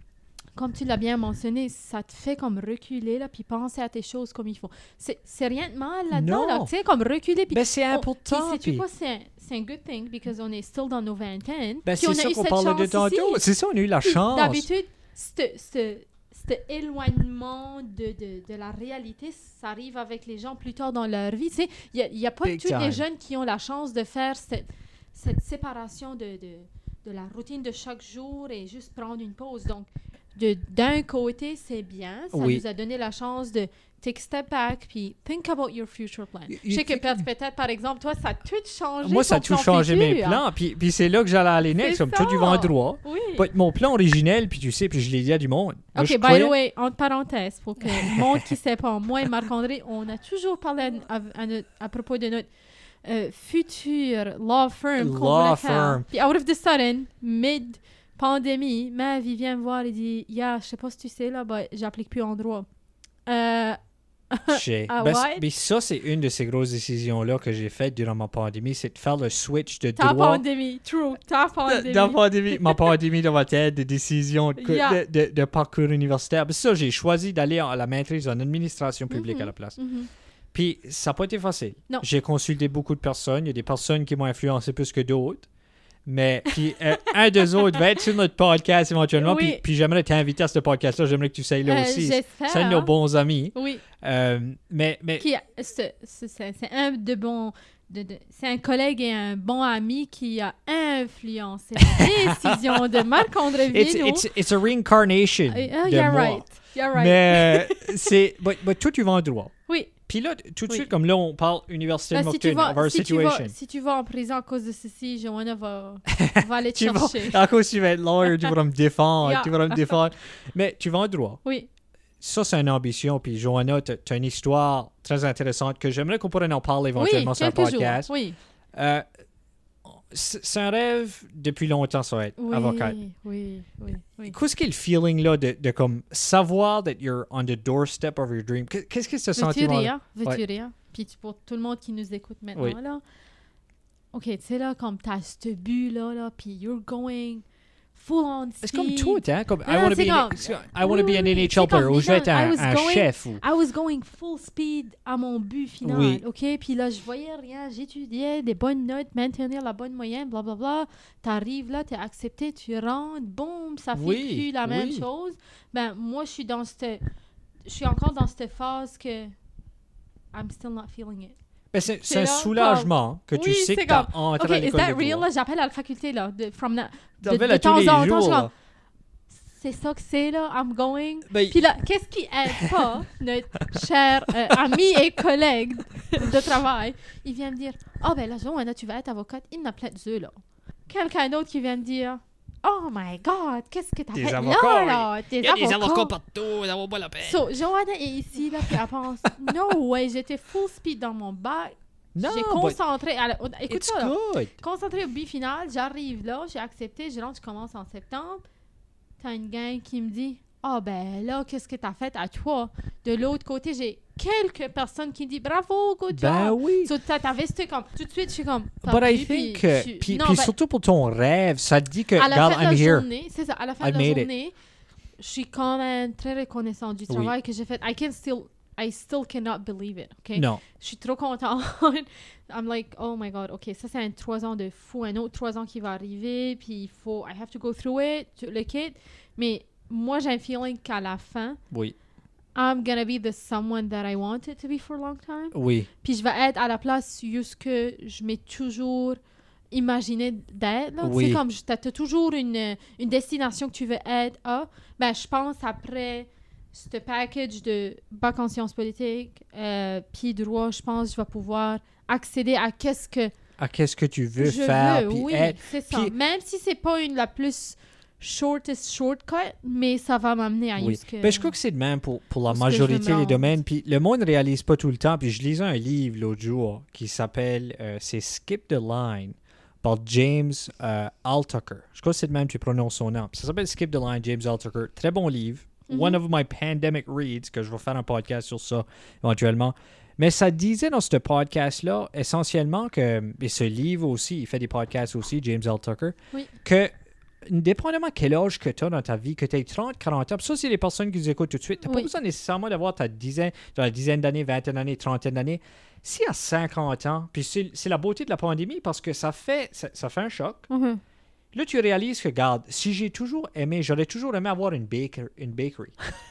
comme tu l'as bien mentionné, ça te fait comme reculer, là, puis penser à tes choses comme il faut. C'est c'est rien de mal là-dedans, Non. là, tu sais, comme reculer, puis... Ben, c'est on- important, Puis, sais-tu puis- quoi, c'est un, c'est un good thing, because on est still dans nos vingtaines. Ben, puis c'est on a ça eu qu'on cette parlait de chance ici. tantôt. C'est ça, on a eu la Puis, chance. D'habitude, cet éloignement de, de, de la réalité, ça arrive avec les gens plus tard dans leur vie. Tu sais, il n'y a, pas Big tous time. les jeunes qui ont la chance de faire cette, cette séparation de, de, de la routine de chaque jour et juste prendre une pause. Donc, de- d'un côté, c'est bien. Ça Oui. nous a donné la chance de take a step back puis think about your future plan. You- Je you sais que think- peut- peut-être, par exemple, toi, ça a tout changé. Moi, ça a ton tout plan changé mes futur. hein. plans. Puis, puis c'est là que j'allais aller next, C'est comme tout du ça. vent droit. Oui. But mon plan originel, puis tu sais, puis je l'ai dit à du monde. Moi, OK, ben je by croyais- the way, entre parenthèses, pour que le monde qui sait pas, moi et Marc-André, on a toujours parlé à, à- à notre- à propos de notre euh, futur law firm qu'on Law voulait faire. firm. Puis out of the sudden, mid-pandémie, ma vie vient me voir et dit « Yeah, je sais pas si tu sais, là, bah, j'applique plus en droit. Euh, Shit. Ah Ben, c- ouais? mais ça, c'est une de ces grosses décisions-là que j'ai faites durant ma pandémie, c'est de faire le switch de Ta droit. pandémie, true, ta pandémie. De- Dans la pandémie, ma pandémie dans ma tête, des décisions de, Yeah. de- de- de parcours universitaire. Ben, ça, j'ai choisi d'aller en- à la maîtrise en administration publique à la place. Mhm. Puis, ça n'a pas été facile. Non. J'ai consulté beaucoup de personnes. Il y a des personnes qui m'ont influencé plus que d'autres. Mais, puis, euh, un des autres va être sur notre podcast éventuellement. Oui. Puis, puis j'aimerais t'inviter à ce podcast-là. J'aimerais que tu sailles là Euh, aussi. J'espère. C'est un de nos bons amis. Oui. Euh, mais, mais qui a- c'est c'est- c'est- c'est un de bons de- de- c'est un collègue et un bon ami qui a influencé la décision de Marc-André it's, Vino. it's, it's a reincarnation de moi. you're Ah, right. You're right. Mais c'est... bah, bah, toi, tu vas en droit. oui. Puis là, tout de Oui. suite, comme là, on parle Université Là, de si, tu Moncton, vas, of our si, tu vas- situation. si tu vas en prison à cause de ceci, Joanna va, va aller te Tu vas, chercher. à cause tu vas être lawyer, tu vas me défendre, Yeah. tu vas me défendre. Mais tu vas en droit. Oui, Ça, c'est une ambition. Puis Johanna, tu as une histoire très intéressante que j'aimerais qu'on pourrait en parler oui éventuellement sur un quelques jours. podcast. Oui, Euh, c'est c'est un rêve depuis longtemps, ça va être oui, avocate. oui, oui, oui. Qu'est-ce qu'est le feeling là de, de comme savoir that you're on the doorstep of your dream? Qu'est- Qu'est-ce que ce Veux-tu sentiment rire? Veux-tu Ouais. rire? Puis tu- pour tout le monde qui nous écoute maintenant, Oui. là. OK, tu sais, là, comme t'as ce but, là, là, puis you're going full on C'est comme speed. tout, hein? Comme, I Non, want to c'est be, an- comme- c'est- I wanna Oui, be an oui, NHL c'est comme player ou je vais être des gens, un, I was un going- chef. Ou... I was going full speed à mon but final, Oui. ok? Puis là, je voyais rien, j'étudiais des bonnes notes, maintenir la bonne moyenne, blablabla. T'arrives là, t'es accepté, tu rentres, boum, ça fait Oui, plus la même oui. chose. Ben, moi, je suis dans cette... Je suis encore dans cette phase que... I'm still not feeling it. Ben, c'est c'est c'est un là, comme- soulagement que tu Oui, sais que c'est t'as comme, entré Ok, à is l'école that de real? droit. Là, j'appelle à la faculté, là, de, from na- de, T'en fais de là tous temps les en temps, je jours, suis là. comme, C'est ça que c'est, là, I'm going... Ben, Puis là, qu'est-ce qui aide pas notre cher euh, ami et collègue de travail? Il vient me dire Ah, ben là, Joanna, tu vas être avocate, il n'a plein de yeux, là. Quelqu'un d'autre qui vient me dire Oh my god, qu'est-ce que t'as Des fait avocats, là, là? Des partout, ça vaut pas la peine. So, Joanna est ici, là, puis elle pense No way, j'étais full speed dans mon bac, Non, j'ai but concentré. à la- Écoute it's ça, là. good. Concentré au bi-final, j'arrive là, j'ai accepté, je rentre, je commence en septembre. T'as une gang qui me dit Ah ben là, qu'est-ce que t'as fait à toi De l'autre côté, j'ai quelques personnes qui disent Bravo, good Ben job. oui. So, t'as- T'avais ce comme tout de suite, je suis comme T'as But I pu, think, puis euh, je suis- puis Non, puis ben, surtout pour ton rêve, ça te dit que, à la fin regarde, de la I'm here. journée, c'est ça, à la fin I de la made it. journée, je suis quand même très reconnaissante du Oui. travail que j'ai fait. I can still, I still cannot believe it, ok Non. je suis trop contente. I'm like, oh my god, ok, ça c'est un trois ans de fou, un autre trois ans qui va arriver, puis il faut, I have to go through it, tu- le kit. Mais moi j'ai un feeling qu'à la fin, Oui. I'm gonna be the someone that I wanted to be for a long time. Oui. Puis je vais être à la place juste que je m'ai toujours imaginé d'être. là. Tu Oui. sais, comme tu as toujours une, une destination que tu veux être à. Ben, je pense après ce package de bac en sciences politiques, euh, puis droit, je pense que je vais pouvoir accéder à qu'est-ce que À Ah, qu'est-ce que tu veux je faire, veux. puis Oui, être- c'est ça. puis- Même si c'est pas une la plus shortest shortcut, mais ça va m'amener à Oui. jusque- Ben, je crois que c'est de même pour, pour la Où est-ce que je majorité me des rends? domaines. Puis le monde ne réalise pas tout le temps. Puis je lisais un livre l'autre jour qui s'appelle euh, C'est Skip the Line par James euh, Altucher. Je crois que c'est de même que tu prononces son nom. Puis Ça s'appelle Skip the Line, James Altucher. Très bon livre. Mhm. One of my pandemic reads, que je vais faire un podcast sur ça éventuellement. Mais ça disait dans ce podcast-là, essentiellement, que, et ce livre aussi, il fait des podcasts aussi, James Altucher, Oui. que dépendamment quel âge que tu as dans ta vie, que tu aies 30, 40 ans, puis ça, c'est les personnes qui nous écoutent tout de suite. Tu n'as pas Oui. besoin nécessairement d'avoir ta dizaine, dans la dizaine d'années, vingtaine d'années, trentaine d'années. Si à 50 ans, puis c'est c'est la beauté de la pandémie parce que ça fait, ça, ça fait un choc. Mhm. Là, tu réalises que, regarde, si j'ai toujours aimé, j'aurais toujours aimé avoir une, baker, une bakery.